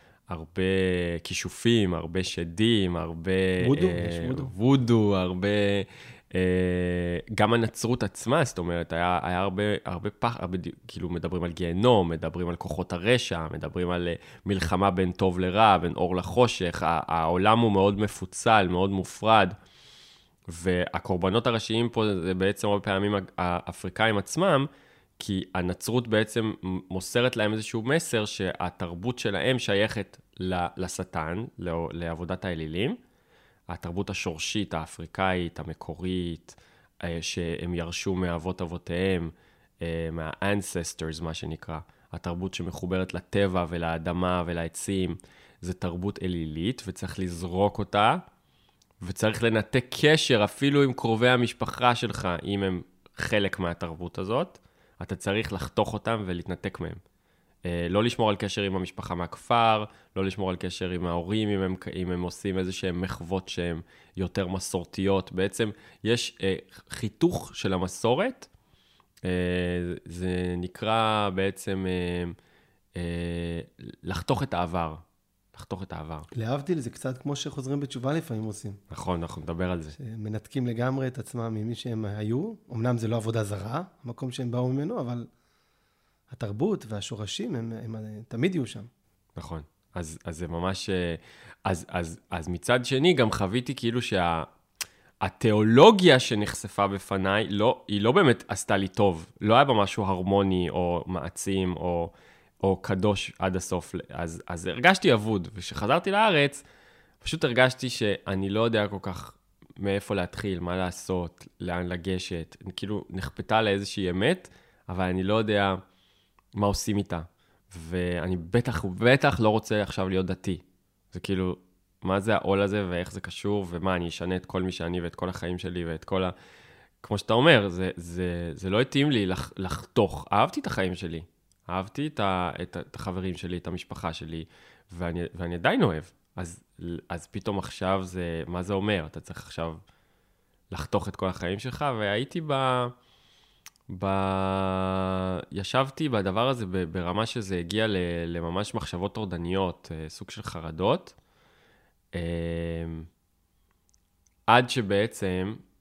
הרבה כישופים, הרבה שדים, הרבה... וודו, אה, יש וודו. וודו, הרבה... אה, גם הנצרות עצמה, זאת אומרת, היה, היה הרבה, הרבה פח, הרבה, די- כאילו מדברים על גיהנום, מדברים על כוחות הרשע, מדברים על אה, מלחמה בין טוב לרע, בין אור לחושך, העולם הוא מאוד מפוצל, מאוד מופרד. והקורבנות הראשיים פה זה בעצם הרבה פעמים האפריקאים עצמם, כי הנצרות בעצם מוסרת להם איזשהו מסר שהתרבות שלהם שייכת לשטן, לא- לעבודת האלילים. התרבות השורשית, האפריקאית, המקורית, אה, שהם ירשו מאבות אבותיהם, אה, מה-ancestors, מה שנקרא. התרבות שמחוברת לטבע ולאדמה ולעצים, זה תרבות אלילית, וצריך לזרוק אותה, וצריך לנתק קשר אפילו עם קרובי המשפחה שלך, אם הם חלק מהתרבות הזאת. אתה צריך לחתוך אותם ולהתנתק מהם. אה, לא לשמור על קשר עם המשפחה מהכפר, לא לשמור על קשר עם ההורים, אם הם, אם הם עושים איזה שהם מחוות שהן יותר מסורתיות. בעצם יש אה, חיתוך של המסורת, אה, זה נקרא בעצם אה, אה, לחתוך את העבר. לחתוך את העבר. להבדיל, זה קצת כמו שחוזרים בתשובה לפעמים עושים. נכון, אנחנו נדבר על זה. שמנתקים לגמרי את עצמם ממי שהם היו. אמנם זה לא עבודה זרה, המקום שהם באו ממנו, אבל התרבות והשורשים, הם, הם, הם תמיד יהיו שם. נכון. אז, אז זה ממש... אה, אז, אז, אז מצד שני, גם חוויתי כאילו שהתיאולוגיה שנחשפה בפניי, לא, היא לא באמת עשתה לי טוב. לא היה בה משהו הרמוני או מעצים או, או קדוש עד הסוף. אז, אז הרגשתי אבוד. וכשחזרתי לארץ, פשוט הרגשתי שאני לא יודע כל כך מאיפה להתחיל, מה לעשות, לאן לגשת. כאילו, נכפתה לה איזושהי אמת, אבל אני לא יודע מה עושים איתה. ואני בטח, בטח לא רוצה עכשיו להיות דתי. זה כאילו, מה זה העול הזה ואיך זה קשור, ומה, אני אשנה את כל מי שאני ואת כל החיים שלי ואת כל ה... כמו שאתה אומר, זה, זה, זה לא התאים לי לח, לחתוך. אהבתי את החיים שלי. אהבתי את, ה, את, את החברים שלי, את המשפחה שלי, ואני, ואני עדיין אוהב. אז, אז פתאום עכשיו זה, מה זה אומר? אתה צריך עכשיו לחתוך את כל החיים שלך, והייתי ב... ב... ישבתי בדבר הזה ברמה שזה הגיע ל- לממש מחשבות טורדניות, אה, סוג של חרדות, אה, עד שבעצם